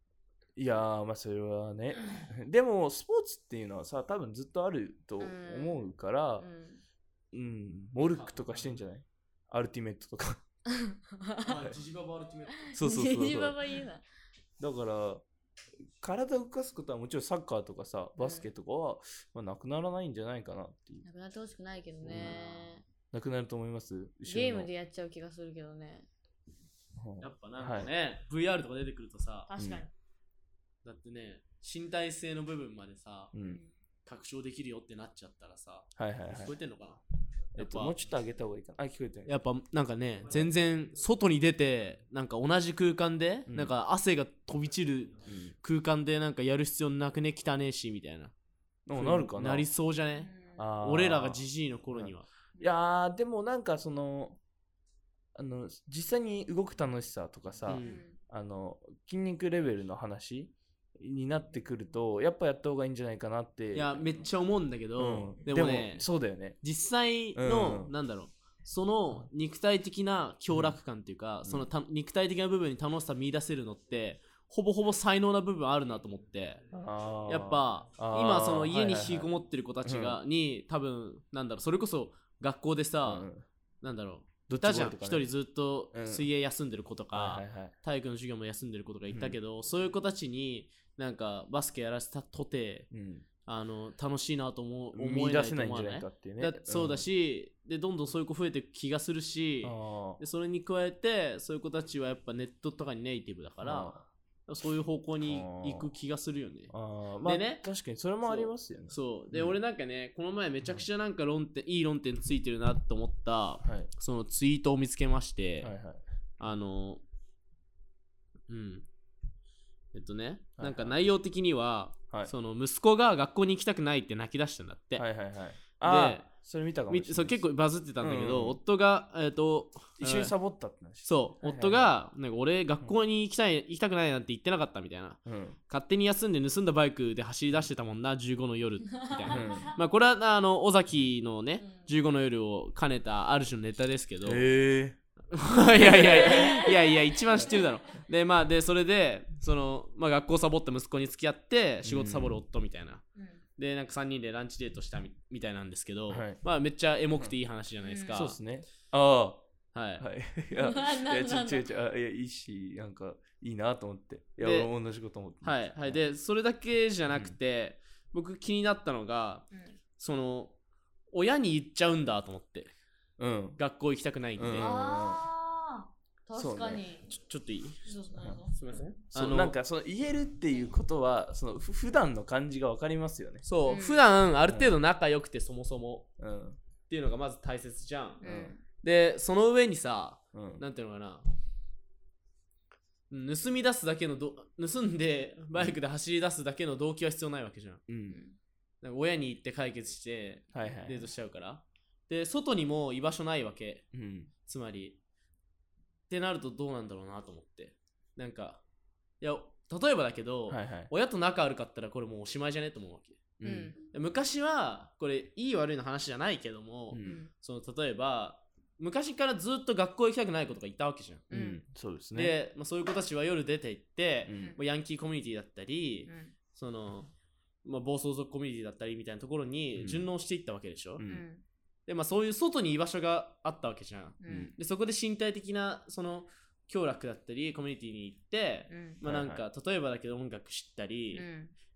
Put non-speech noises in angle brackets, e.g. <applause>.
いやーまあそれはねでもスポーツっていうのはさ多分ずっとあると思うからう、ん、うんモルックとかしてんじゃないアルティメットとかあジジババアルティメットそうそうそうそうジジババ言うな。だから体を動かすことはもちろんサッカーとかさバスケとかは、まあ、なくならないんじゃないかなっていうなくなってほしくないけどね。なくなると思いますゲームでやっちゃう気がするけどね。後ろのやっぱなんかね、VR とか出てくるとさ確かに。だってね身体性の部分までさうん、うん、拡張できるよってなっちゃったらさはいはいはい聞こえてんのかな、えっともうちょっと上げた方がいいかなあ聞こえてるやっぱなんかね全然外に出てなんか同じ空間で、うんなんか汗が飛び散るうん空間でなんかやる必要なくね汚ねえしみたいなでもなるかななりそうじゃうんねあー俺らがじじいの頃には、いやーでもなんかそのあの実際に動く楽しさとかさ、ううんんあの筋肉レベルの話になってくるとやっぱやった方がいいんじゃないかなっていやめっちゃ思うんだけうど、んででももねそうだよね実際の、うんなんだろうその肉体的な強楽感っていうか、んそのた肉体的な部分に楽しさ見出せるのってほぼほぼ才能な部分あるなと思ってあーやっぱあー今そのはい家はいはいに引きこもってる子たちがに多分なんだろうそれこそ学校でさ、うんなんだろうどいたじゃんっち一、もあるとかね人ずっとうん水泳休んでる子とか、はいはいはい体育の授業も休んでる子とかいたけど、そういう子たちになんかバスケやらせたとてうんあの楽しいなと思う思見えな出せいとない思んわじゃなないいかっていうねだそうだし、でどんどんそういう子増えていく気がするしうんあでそれに加えてそういう子たちはやっぱネットとかにネイティブだかからそういう方向に行く気がするよねあーまあでね確かにそれもありますよねそうで、うん俺なんかねこの前めちゃくちゃなんか論点いい論点ついてるなと思ったはいそのツイートを見つけまして、はいはいあのうんえっとね、はいなんか内容的には、はいその息子が学校に行きたくないって泣き出したんだって、はいはいはい。ああ、それ見たかもしれみないです。そう結構バズってたんだけど、うんうん夫が、えっと一緒にえーサボったって話。そう、はいはいはい夫がなんか俺学校に行きたい、行きたくないなんて言ってなかったみたいなうん。うん。勝手に休んで盗んだバイクで走り出してたもんな15の <laughs> 夜みたいなまあこれはなあの尾崎のね、15の夜を兼ねたある種のネタですけど、ええ。 <laughs> いやいやいやいやいや一番知ってるだろでまあでそれでその、まあ、学校サボった息子に付き合って仕事サボる夫みたいな、でなんか3人でランチデートしたみみたいなんですけど、はいまあめっちゃエモくていい話じゃないですか、うんそうですね。あはい、あ、はい。いや、いやちょ違う違う。あいや、いいし、なんか、いいなと思って。いや、で俺も同じこと思って。はいはい、でそれだけじゃなくて、僕気になったのがその親に言っちゃうんだと思ってうん。学校行きたくないんで、うんああ確かにちょちょっといいそうそうすみませんそうなんかその言えるっていうことはそのふ普段の感じが分かりますよね。そう、うん普段ある程度仲良くてそもそもうん。っていうのがまず大切じゃん、うんでその上にさうん。なんていうのかな盗み出すだけのど盗んでバイクで走り出すだけの動機は必要ないわけじゃんうん。なんか親に行って解決してはいはいデートしちゃうから、で外にも居場所ないわけうん。つまりってなるとどうなんだろうなと思ってなんかいや例えばだけど、はいはい。親と仲悪かったらこれもうおしまいじゃねと思うわけうんうんで昔はこれいい悪いの話じゃないけども、ううんんその例えば昔からずっと学校行きたくない子とかいたわけじゃん、ううんん。そうですね。で、まあ、そういう子たちは夜出て行って、うもんうヤンキーコミュニティだったり、うんその、まあ、暴走族コミュニティだったりみたいなところうにん順応していったわけでしょ、うんで、まあ、そういう外に居場所があったわけじゃんううんんでそこで身体的なその協楽だったりコミュニティに行って、うんまあなんか、はい例えばだけど音楽知ったり、うん